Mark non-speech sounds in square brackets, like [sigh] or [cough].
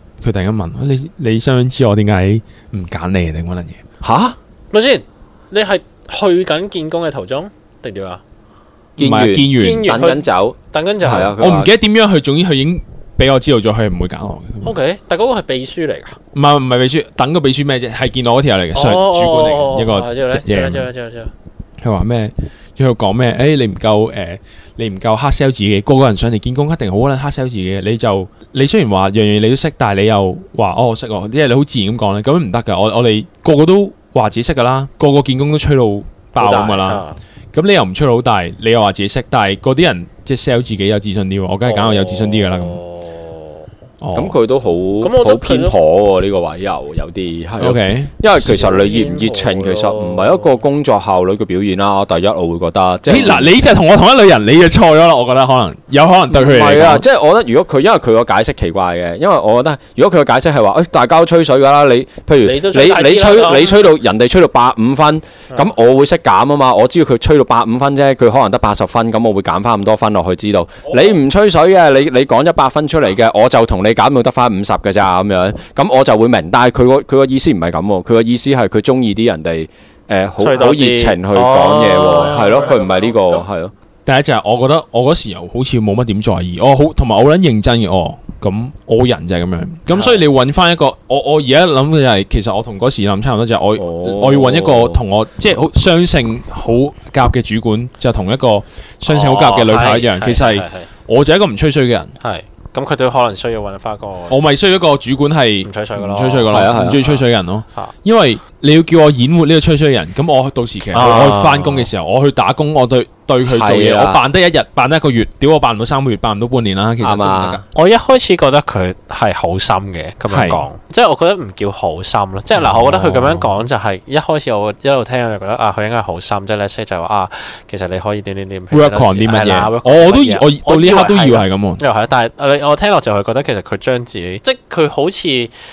佢、突然間問：你你想唔想知我點解唔揀你定乜撚嘢？嚇啊咪先，你係去緊見工嘅途中定點啊？見唔係完見見完，完等緊佢走，等緊就係啊，佢我話唔記得點樣去，總之佢已經俾我知道咗，佢唔會揀我嘅。 O K，但嗰個係秘書嚟㗎。唔係唔係秘書，等個秘書咩啫？係見我嗰條哦友嚟嘅，上主管嚟嘅一個個職業佢話咩？佢講咩？誒、你唔夠誒、你唔夠黑 sell 自己，個個人上嚟見工一定好撚黑 sell 自己嘅。你就你雖然話樣樣你都識，但係你又話哦我識喎，即係你好自然咁講咧，咁樣唔得㗎。我我哋個個都話自己識㗎啦，個個見工都吹到爆咁㗎啊啦。。哦咁你又唔吹到好大，你又話自己識，但係嗰啲人即係 sell 自己有自信啲喎，我梗係揀我有自信啲㗎啦咁。哦咁咁佢都好咁我都好偏頗喎，呢個位又有啲係 O 咯。 K 因為其實你熱唔熱情，其實唔係一個工作效率嘅表現啦。第一，我會覺得即係嗱，你就同我同一類人，你就錯咗啦。我覺得可能有可能對佢唔嚟係啊，講。即係我覺得如果佢因為佢個解釋奇怪嘅，因為我覺得如果佢個解釋係話，誒哎大家都吹水㗎啦，你譬如你你都吹大啲啦你咁吹你吹到人哋吹到八五分，咁我會識減啊嘛，我知道佢吹到八五分啫，佢可能得八十分，咁我會減翻咁多分落去，知哦道你唔吹水嘅，你你講一百分出嚟嘅，我就同你減到得翻五十嘅咋咁樣，咁我就會明。但係佢個佢個意思唔係咁喎，佢個意思係佢中意啲人哋誒好吹到啲好熱情去講嘢哦喎，係咯，佢唔係呢個係咯。第一就係我覺得我嗰時又好似冇乜點在意，我好同埋我好撚認真嘅我，咁我人就係咁樣，啊咁所以你揾翻一個我我而家諗嘅就係、其實我同嗰時諗差唔多就係我、哦我要揾一個同我即係好相性好夾嘅主管，就同一個相性好夾哦哦嘅女朋友一樣。其實係我就係一個唔吹水嘅人，係咁，佢都可能需要揾翻個我咪需要一個主管係唔吹水噶咯，唔吹水嘅係啊係咯，啊唔中意吹水嘅人咯啊。因為你要叫我演活呢個吹水嘅人，咁我到時其實啊我翻工嘅時候，我去打工，我對對佢做嘢，係啊我扮得一日，扮得一個月，屌我扮唔到三個月，扮唔到半年啦，其實都啱唔啊得噶。我一開始覺得佢係好心嘅咁樣講，即係我覺得唔叫好心咯。即係嗱，哦我覺得佢咁樣講就係一開始我一 [laughs] 路聽我就覺得啊，佢應該係好心，即係咧，即係就話啊，其實你可以點點點 work on 啲乜嘢？我都以我到呢刻都以為係咁喎。又係，但係你我聽落就係覺得其實佢將自己，即係佢好似